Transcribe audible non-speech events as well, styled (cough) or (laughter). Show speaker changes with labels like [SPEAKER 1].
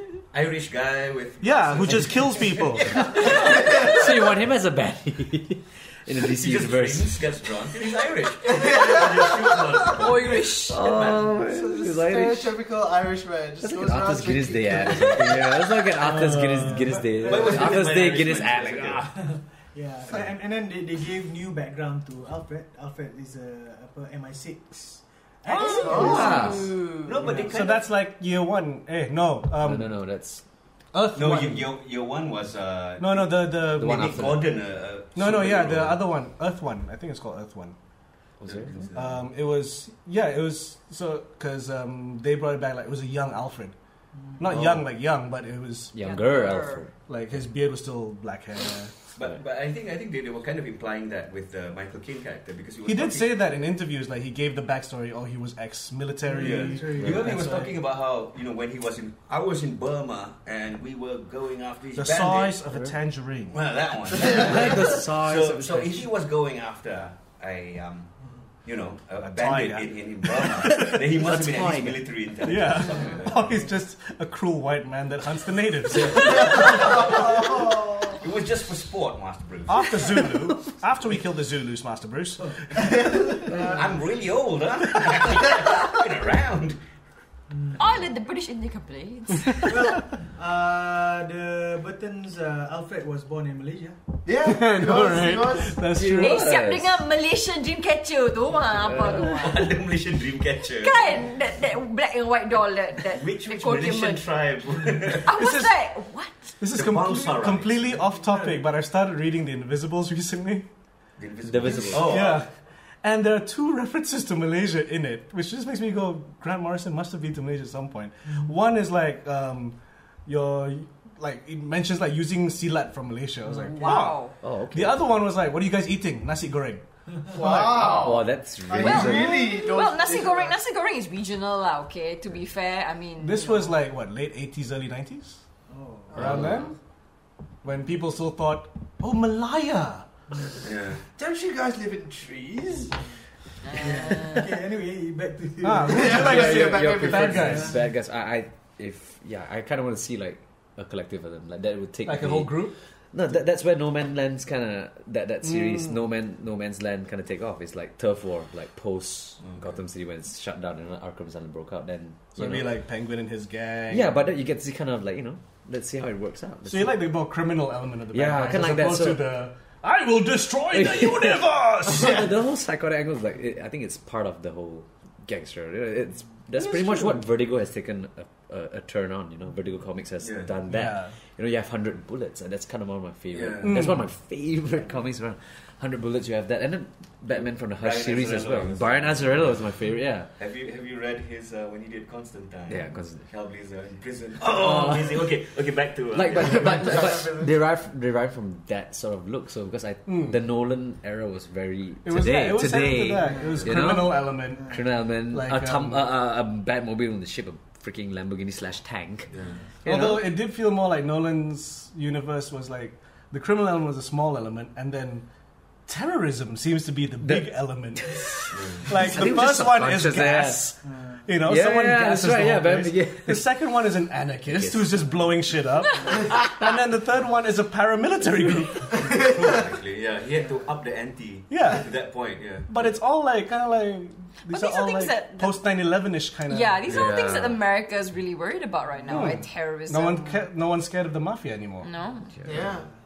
[SPEAKER 1] Irish guy with.
[SPEAKER 2] yeah, who just kills
[SPEAKER 3] (laughs)
[SPEAKER 2] people.
[SPEAKER 3] so you want him as a baddie (laughs) in the DC
[SPEAKER 1] He just
[SPEAKER 3] universe?
[SPEAKER 1] drinks, gets drunk, and he's (laughs) Irish. And he shoots all the people.
[SPEAKER 4] Irish.
[SPEAKER 3] Oh,
[SPEAKER 5] So this
[SPEAKER 3] he's Irish.
[SPEAKER 5] stereotypical Irishman just
[SPEAKER 3] That's
[SPEAKER 5] goes
[SPEAKER 3] like an
[SPEAKER 5] around
[SPEAKER 3] Arthur's Guinness
[SPEAKER 5] drinking.
[SPEAKER 3] Day ad. or something, you know. That's like an Arthur's Guinness Guinness Day.
[SPEAKER 1] But it was
[SPEAKER 3] Arthur's
[SPEAKER 1] written by
[SPEAKER 3] Day
[SPEAKER 1] an
[SPEAKER 3] Guinness ad.
[SPEAKER 1] Irishman,
[SPEAKER 3] Like,
[SPEAKER 1] so
[SPEAKER 3] ah.
[SPEAKER 6] Yeah, and, and, and then they, they gave new background to Alfred. Alfred is a upper MI6.
[SPEAKER 3] (laughs) Ah.
[SPEAKER 1] No, but they kind
[SPEAKER 2] so
[SPEAKER 1] of-
[SPEAKER 2] that's like year one. Eh, no,
[SPEAKER 3] No,
[SPEAKER 2] um,
[SPEAKER 3] no, no. That's
[SPEAKER 2] Earth
[SPEAKER 1] No,
[SPEAKER 2] one.
[SPEAKER 1] your, your, your one was. Uh,
[SPEAKER 2] no, no, the the.
[SPEAKER 3] The one
[SPEAKER 1] Nick
[SPEAKER 3] after
[SPEAKER 1] Gordon. Uh,
[SPEAKER 2] no, no, yeah, the other one, Earth One. I think it's called Earth One.
[SPEAKER 3] was it?
[SPEAKER 2] Uh, Um, it was yeah, it was so because um, they brought it back like it was a young Alfred,
[SPEAKER 6] Mm.
[SPEAKER 2] Not
[SPEAKER 3] Oh.
[SPEAKER 2] young, like young, but it was
[SPEAKER 3] Younger
[SPEAKER 4] Yeah.
[SPEAKER 3] Alfred.
[SPEAKER 2] like his beard was still black hair.
[SPEAKER 1] But but I think I think they, they were kind of implying that with the Michael Caine character because he was
[SPEAKER 2] He did say
[SPEAKER 1] talking-
[SPEAKER 2] that in interviews, like he gave the backstory. Oh, he was ex-military.
[SPEAKER 1] Yeah.
[SPEAKER 6] Military.
[SPEAKER 1] You know, he was
[SPEAKER 2] That's why-
[SPEAKER 1] talking about how you know when he was in I was in Burma and we were going after these
[SPEAKER 2] The
[SPEAKER 1] bandits.
[SPEAKER 2] size of a tangerine.
[SPEAKER 1] (laughs) Well, that one.
[SPEAKER 2] (laughs) like the size
[SPEAKER 1] so
[SPEAKER 2] of
[SPEAKER 1] so
[SPEAKER 2] a
[SPEAKER 1] if he was going after a um, you know a, a bandit
[SPEAKER 2] tiger.
[SPEAKER 1] in, in, in Burma, (laughs) then he must have been at least
[SPEAKER 3] tiger.
[SPEAKER 1] military intelligence.
[SPEAKER 2] Yeah. (laughs)
[SPEAKER 1] or something like that.
[SPEAKER 2] Oh, he's just a cruel white man that hunts the natives. (laughs)
[SPEAKER 1] It was just for sport, Master Bruce.
[SPEAKER 2] after Zulu, after we killed the Zulus, Master Bruce.
[SPEAKER 1] I'm really old, huh? (laughs) been around.
[SPEAKER 4] I Oh, let the British India
[SPEAKER 3] (laughs)
[SPEAKER 4] Company.
[SPEAKER 6] well, uh, the Burton's uh, Alfred was born in Malaysia.
[SPEAKER 5] Yeah, he was, he was.
[SPEAKER 2] That's
[SPEAKER 4] Eh,
[SPEAKER 2] true.
[SPEAKER 4] siap dengan Malaysian Dreamcatcher tu ha, apa tu ha.
[SPEAKER 1] the Malaysian Dreamcatcher.
[SPEAKER 4] Kan that, that black and white doll that that
[SPEAKER 1] Which,
[SPEAKER 4] that
[SPEAKER 1] which
[SPEAKER 4] Korean
[SPEAKER 1] Malaysian
[SPEAKER 4] man.
[SPEAKER 1] tribe?
[SPEAKER 4] I
[SPEAKER 1] (laughs)
[SPEAKER 4] was
[SPEAKER 2] (laughs) This is-
[SPEAKER 4] like, what?
[SPEAKER 2] This is
[SPEAKER 1] The
[SPEAKER 2] completely,
[SPEAKER 1] Bangsa rights.
[SPEAKER 2] completely off topic, but I started reading The Invisibles recently.
[SPEAKER 1] the Invisible.
[SPEAKER 3] The Visible.
[SPEAKER 1] Oh,
[SPEAKER 2] Yeah. (laughs) And there are two references to Malaysia in it, which just makes me go, Grant Morrison must have been to Malaysia at some point.
[SPEAKER 5] Mm.
[SPEAKER 2] One is like, um, your, like, it mentions like using silat from Malaysia. I was like, wow.
[SPEAKER 4] Wow.
[SPEAKER 3] Oh, okay.
[SPEAKER 2] The other one was like, what are you guys eating? Nasi goreng.
[SPEAKER 5] Wow.
[SPEAKER 3] Oh, that's really.
[SPEAKER 4] Well,
[SPEAKER 5] really don't
[SPEAKER 4] Well, nasi
[SPEAKER 5] think
[SPEAKER 4] goreng,
[SPEAKER 5] about-
[SPEAKER 4] nasi goreng is regional lah. Okay, to be fair, I mean
[SPEAKER 2] This
[SPEAKER 4] you
[SPEAKER 2] was
[SPEAKER 4] know.
[SPEAKER 2] like, what, late 80s, early 90s?
[SPEAKER 6] Oh.
[SPEAKER 2] Around then? When people still thought, oh, Malaya.
[SPEAKER 1] yeah.
[SPEAKER 5] Don't you guys live in trees?
[SPEAKER 6] Okay, anyway, back to you.
[SPEAKER 2] Ah,
[SPEAKER 5] (laughs)
[SPEAKER 2] (laughs) like
[SPEAKER 5] Yeah, yeah,
[SPEAKER 2] I
[SPEAKER 5] yeah,
[SPEAKER 2] said,
[SPEAKER 5] back
[SPEAKER 3] your
[SPEAKER 5] up your
[SPEAKER 2] bad
[SPEAKER 5] preferences.
[SPEAKER 2] guys.
[SPEAKER 3] Bad guys. I, I if yeah, I kind of want to see like a collective of them. Like that would take
[SPEAKER 2] Like a
[SPEAKER 3] me-
[SPEAKER 2] whole group.
[SPEAKER 3] No, that, that's where No Man's Land's kind of that that
[SPEAKER 2] Mm.
[SPEAKER 3] series No Man No Man's Land kind of take off. It's like turf war, like post Gotham City when it's shut down and Arkham Asylum broke out. Then
[SPEAKER 2] So
[SPEAKER 3] you
[SPEAKER 2] it'd be
[SPEAKER 3] know.
[SPEAKER 2] like Penguin and his gang.
[SPEAKER 3] yeah, but then you get to see kind of like you know, let's see how it works out. Let's
[SPEAKER 2] So you
[SPEAKER 3] see.
[SPEAKER 2] like the more criminal element of the
[SPEAKER 3] Yeah,
[SPEAKER 2] bad guys,
[SPEAKER 3] kinda like
[SPEAKER 2] as
[SPEAKER 3] that,
[SPEAKER 2] opposed
[SPEAKER 3] so-
[SPEAKER 2] to the I will destroy
[SPEAKER 3] (laughs)
[SPEAKER 2] the universe.
[SPEAKER 3] So the whole psychotic angle is like it, I think it's part of the whole gangster. you know, It's that's pretty much what Vertigo has taken a, a, a turn on. You know, Vertigo Comics has
[SPEAKER 1] Yeah.
[SPEAKER 3] done (laughs) that.
[SPEAKER 2] Yeah.
[SPEAKER 3] You know, you have hundred bullets, and that's kind of one of my favorite.
[SPEAKER 1] Yeah.
[SPEAKER 3] That's
[SPEAKER 2] Mm.
[SPEAKER 3] one of my favorite comics around. Hundred bullets, you have that, and then Batman from the Hush
[SPEAKER 1] Brian
[SPEAKER 3] series as well.
[SPEAKER 1] Azzarello is-
[SPEAKER 3] Brian Azzarello was my favorite. Yeah,
[SPEAKER 1] Have you have you read his uh, when he did Constantine?
[SPEAKER 3] Yeah, Constantine.
[SPEAKER 1] Hellblazer in prison. Oh, amazing. Okay, okay, back to uh,
[SPEAKER 3] like but but,
[SPEAKER 1] (laughs)
[SPEAKER 3] but derived derived from that sort of look. So because I
[SPEAKER 2] Mm.
[SPEAKER 3] the Nolan era was very
[SPEAKER 2] It was
[SPEAKER 3] today
[SPEAKER 2] that. It was
[SPEAKER 3] today
[SPEAKER 2] set to that. It was
[SPEAKER 3] you know?
[SPEAKER 2] criminal element.
[SPEAKER 3] criminal man
[SPEAKER 2] Like,
[SPEAKER 3] a,
[SPEAKER 2] um,
[SPEAKER 3] tum- a, a, a Batmobile on the ship a freaking Lamborghini slash tank. You
[SPEAKER 2] Although
[SPEAKER 3] know?
[SPEAKER 2] it did feel more like Nolan's universe was like the criminal element was a small element, and then terrorism seems to be the big
[SPEAKER 3] (laughs)
[SPEAKER 2] element. (laughs) like
[SPEAKER 3] I think
[SPEAKER 2] the
[SPEAKER 3] we're just
[SPEAKER 2] first one is
[SPEAKER 3] subconscious there.
[SPEAKER 2] gas. You know,
[SPEAKER 3] Yeah,
[SPEAKER 2] someone
[SPEAKER 3] yeah, that's
[SPEAKER 2] gases
[SPEAKER 3] right,
[SPEAKER 2] the
[SPEAKER 3] yeah,
[SPEAKER 2] whole
[SPEAKER 3] but-
[SPEAKER 2] place.
[SPEAKER 3] yeah.
[SPEAKER 2] The second one is an anarchist who's just blowing shit
[SPEAKER 3] (laughs)
[SPEAKER 2] up, and then the third one is a paramilitary group.
[SPEAKER 3] (laughs)
[SPEAKER 1] exactly. Yeah, he had to up the ante.
[SPEAKER 2] Yeah.
[SPEAKER 1] to that point. Yeah.
[SPEAKER 2] But it's all like kind of like these are
[SPEAKER 4] But these are
[SPEAKER 2] all
[SPEAKER 4] things
[SPEAKER 2] like
[SPEAKER 4] that-
[SPEAKER 2] post 9/11 ish kind of.
[SPEAKER 4] yeah, these are all things
[SPEAKER 3] Yeah.
[SPEAKER 4] that America is really worried about right now.
[SPEAKER 2] Hmm.
[SPEAKER 4] Right? Terrorism.
[SPEAKER 2] no one ca- no one's scared of the mafia anymore.
[SPEAKER 4] No.
[SPEAKER 5] Yeah.